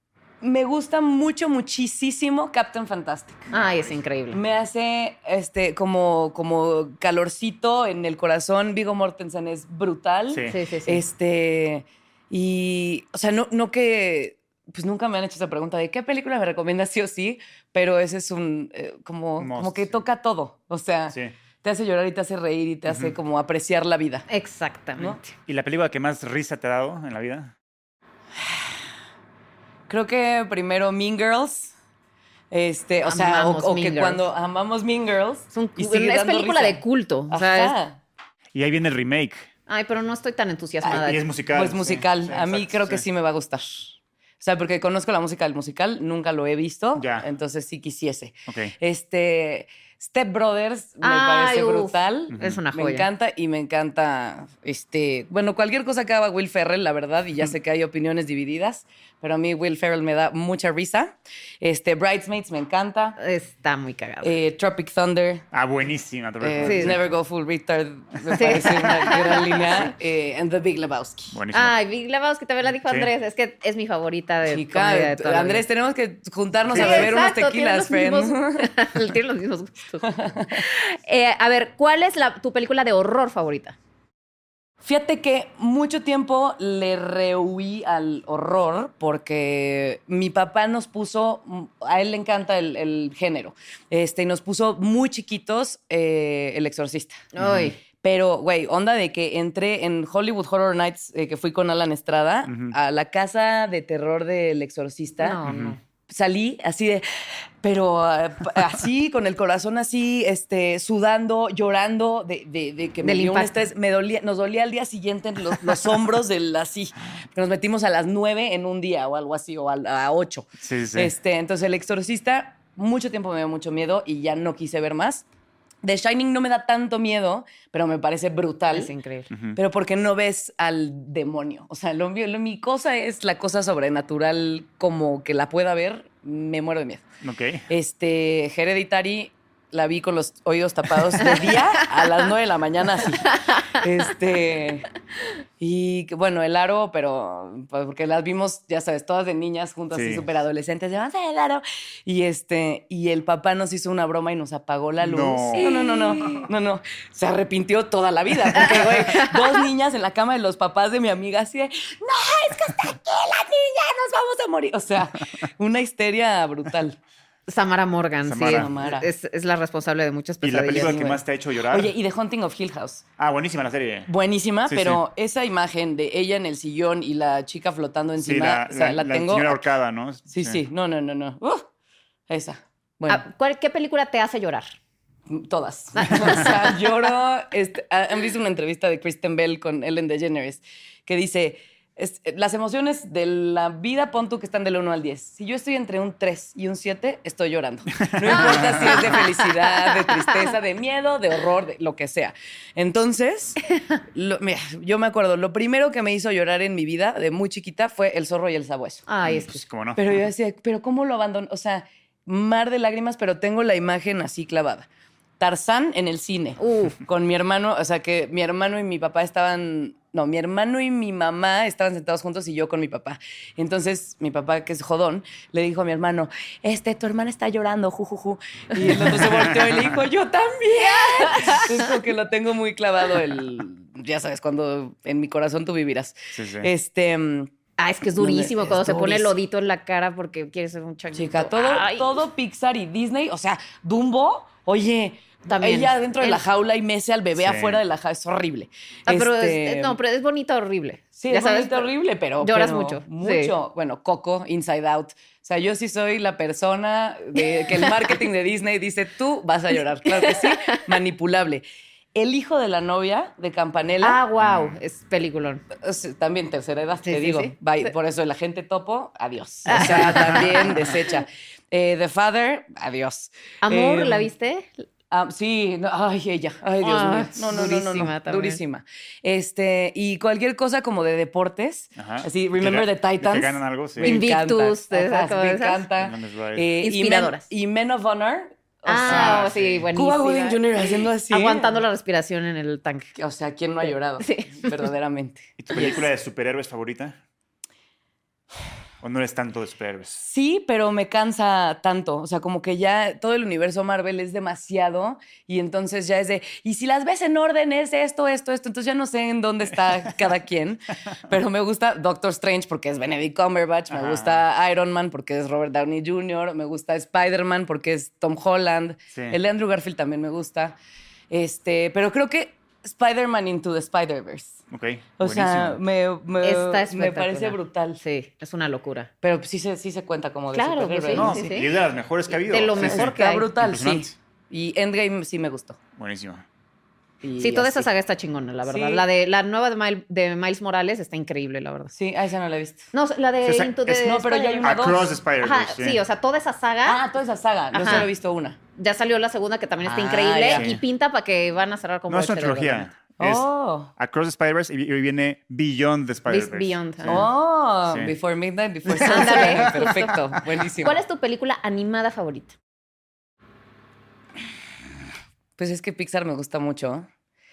Me gusta mucho, muchísimo Captain Fantastic. Ay, es increíble. Me hace este como, como calorcito en el corazón. Vigo Mortensen es brutal. Sí. Sí, sí, sí. Este. Y. O sea, no, no que. Pues nunca me han hecho esa pregunta de qué película me recomiendas sí o sí, pero ese es un. eh, como, Must, como que sí. toca todo. O sea, Sí. te hace llorar y te hace reír y te hace Ujú. como apreciar la vida. Exactamente. ¿Y la película que más risa te ha dado en la vida? Creo que primero Mean Girls. Este, o sea, o, Amamos o Mean que Girls. cuando amamos Mean Girls. Es, un- y sigue es dando película risa. de culto. O sea, es- Ajá. Y ahí viene el remake. ay, pero no estoy tan entusiasmada. Y es musical. Pues sí, musical. sí, a mí exacto, creo que sí me va a gustar. O sea, porque conozco la música del musical, nunca lo he visto. Ya. Entonces sí quisiese. Ok. Este, Step Brothers me Ay, parece uf. brutal. Es una joya. Me encanta y me encanta, este, bueno, cualquier cosa que haga Will Ferrell, la verdad, y ya sé que hay opiniones divididas, pero a mí Will Ferrell me da mucha risa. Este, Bridesmaids me encanta. Ah, Está muy cagada. Eh, Tropic Thunder. Ah, buenísima. te eh, recuerdo. Sí. Never Go Full Retard me parece una gran línea. Eh, and The Big Lebowski. Buenísima. Ay, Big Lebowski, también la dijo Sí. Andrés. Es que es mi favorita de Chica, comedia de toda la Andrés, vida. tenemos que juntarnos Sí, a beber Exacto, unos tequilas, tiene los friend. mismos- tiene los mismos gustos. Eh, a ver, ¿cuál es la- tu película de horror favorita? Fíjate que mucho tiempo le rehuí al horror porque mi papá nos puso, a él le encanta el, el género, este, y nos puso muy chiquitos eh, El Exorcista. Ay, Pero, güey, onda de que entré en Hollywood Horror Nights, eh, que fui con Alan Estrada, Ujú. a la casa de terror del Exorcista no, no. salí así de, pero eh, p- así, con el corazón así, este, sudando, llorando, de, de- de que me Del dio un impacto. estrés. Me dolía, nos dolía al día siguiente en los, los hombros del así. que Nos metimos a las nueve en un día o algo así, o al- a, ocho. Sí, sí, sí. Este, entonces, el exorcista, mucho tiempo me dio mucho miedo y ya no quise ver más. The Shining no me da tanto miedo, pero me parece brutal. Es increíble. Ujú. Pero porque no ves al demonio. O sea, lo, lo- mi cosa es la cosa sobrenatural, como que la pueda ver, me muero de miedo. Ok. Este, Hereditary, la vi con los oídos tapados de día a las 9 de la mañana, así. Este, y que, bueno, el aro, pero pues, porque las vimos, ya sabes, todas de niñas juntas, Sí. así súper adolescentes, de vamos a ver el aro. Y este, y el papá nos hizo una broma y nos apagó la luz. No. no, no, no, no, no, no. Se arrepintió toda la vida, porque, güey, dos niñas en la cama de los papás de mi amiga, así de, no, es que está aquí la niña, nos vamos a morir. O sea, una histeria brutal. Samara Morgan, sí. Samara. Samara. Es, es la responsable de muchas Y la pesadillas. Ah, película que güey. más te ha hecho llorar. Oye, y The Haunting of Hill House. ah, buenísima la serie. Buenísima, Sí, pero esa imagen de ella en el sillón y la chica flotando Sí, encima, la, o sea, la- la, la tengo. señora ahorcada, ¿no? sí, sí, no, no, no, no. Uf, esa. Bueno. Ah, ¿cuál- ¿Qué película te hace llorar? Todas. O sea, lloro. este, ah, han visto una entrevista de Kristen Bell con Ellen DeGeneres que dice, es- eh, las emociones de la vida, pon tú que están del 1 al 10. Si yo estoy entre un 3 y un 7, estoy llorando. No importa si es de felicidad, de tristeza, de miedo, de horror, de lo que sea. Entonces, lo- mira, yo me acuerdo, lo primero que me hizo llorar en mi vida de muy chiquita fue El zorro y el sabueso. Ay, es que Pues, ¿cómo no? Pero yo decía, ¿pero cómo lo abandonó? O sea, mar de lágrimas, pero tengo la imagen así clavada. Tarzán en el cine. Uf. Con mi hermano, o sea, que mi hermano y mi papá estaban. No, mi hermano y mi mamá estaban sentados juntos y yo con mi papá. Entonces, mi papá, que es jodón, le dijo a mi hermano: Este, tu hermana está llorando, jujuju. Y el otro se volteó y le dijo: Yo también. Entonces, como que lo tengo muy clavado el. Ya sabes, cuando en mi corazón tú vivirás. Sí, sí. Este. mm, Ah, es que es No, no, durísimo es cuando se pone el durísimo. lodito en la cara porque quiere ser un changuito. Chica, todo, Ay. todo Pixar y Disney, o sea, Dumbo, oye, También. ella dentro de la El- jaula y mece al bebé Sí. afuera de la jaula, es horrible. Ah, pero es- Este, no, pero es bonita, horrible. Sí, Ya es sabes, bonito, horrible, pero... lloras pero mucho, sí. Mucho. Bueno, Coco, Inside Out. O sea, yo sí soy la persona de, que el marketing de Disney dice, tú vas a llorar. Claro que sí, manipulable. El hijo de la novia de Campanella... Ah, wow, es peliculón. O sea, también tercera edad, Sí, te sí, digo. sí. Bye. Por eso la gente topo, adiós. O sea, también desecha. Eh, The Father, adiós. Amor, Eh, ¿la viste? ah, sí, no, ay, ella. Ay, Dios Ah, mío. No, no, no, no, no, durísima también. Durísima. Este, y cualquier cosa como de deportes. Ajá. Así, Que Remember ga- the Titans. que ganan algo, sí. Me encanta. Invictus, de esas, Ajá, como me de esas. encanta. No, that's right. Eh, y Men- Inspiradoras. Y Men, of Honor. o sea, ah, sea, sí, buenísima. Cuba Gooding Jr. haciendo así. Aguantando la respiración en el tanque. O sea, ¿quién no ha llorado? Sí. Verdaderamente. ¿Y tu película de superhéroes favorita? ¿O no eres tanto de superhéroes? Sí, pero me cansa tanto. O sea, como que ya todo el universo Marvel es demasiado y entonces ya es de, y si las ves en orden es esto, esto, esto. Entonces ya no sé en dónde está cada quien. Pero me gusta Doctor Strange porque es Benedict Cumberbatch, me Ajá. gusta Iron Man porque es Robert Downey Jr., me gusta Spider-Man porque es Tom Holland, Sí. el de Andrew Garfield también me gusta. Este, pero creo que Spider-Man Into the Spider-Verse. Ok. O sea, buenísimo. me, me- Está espectacular. me parece brutal. Sí, es una locura. Pero sí se, sí se cuenta como de Claro, pues superhéroe, sí, ¿no? No, sí, sí. y es de las mejores que ha habido. De lo Sí, mejor sí. que hay. Está brutal, sí. Impresionante. Y Endgame sí me gustó. Buenísimo. Y Sí, toda así. esa saga está chingona, la verdad. Sí. La de la nueva de, Mil- de Miles Morales está increíble, la verdad. Sí, a esa no la he visto. No, la de Sí, o sea, Into es- the no, pero ya Eh, hay Spider-Man. una Across the Ajá, Spider-Verse. sí. o sea, toda esa saga Ah, toda esa saga. Yo Ajá. solo he visto una. ya salió la segunda que también está Ah, increíble ya. y pinta para que van a cerrar con no es broche una de oro, trilogía. Es Oh. Across the Spider-Verse y y viene Beyond the la neta. Spider-Verse. Be- Beyond. Sí. ah. ajá. Oh, Ah. Sí. Before Midnight, Before Ándale, Sunset. justo. Perfecto, buenísimo. ¿Cuál es tu película animada favorita? Pues es que Pixar me gusta mucho.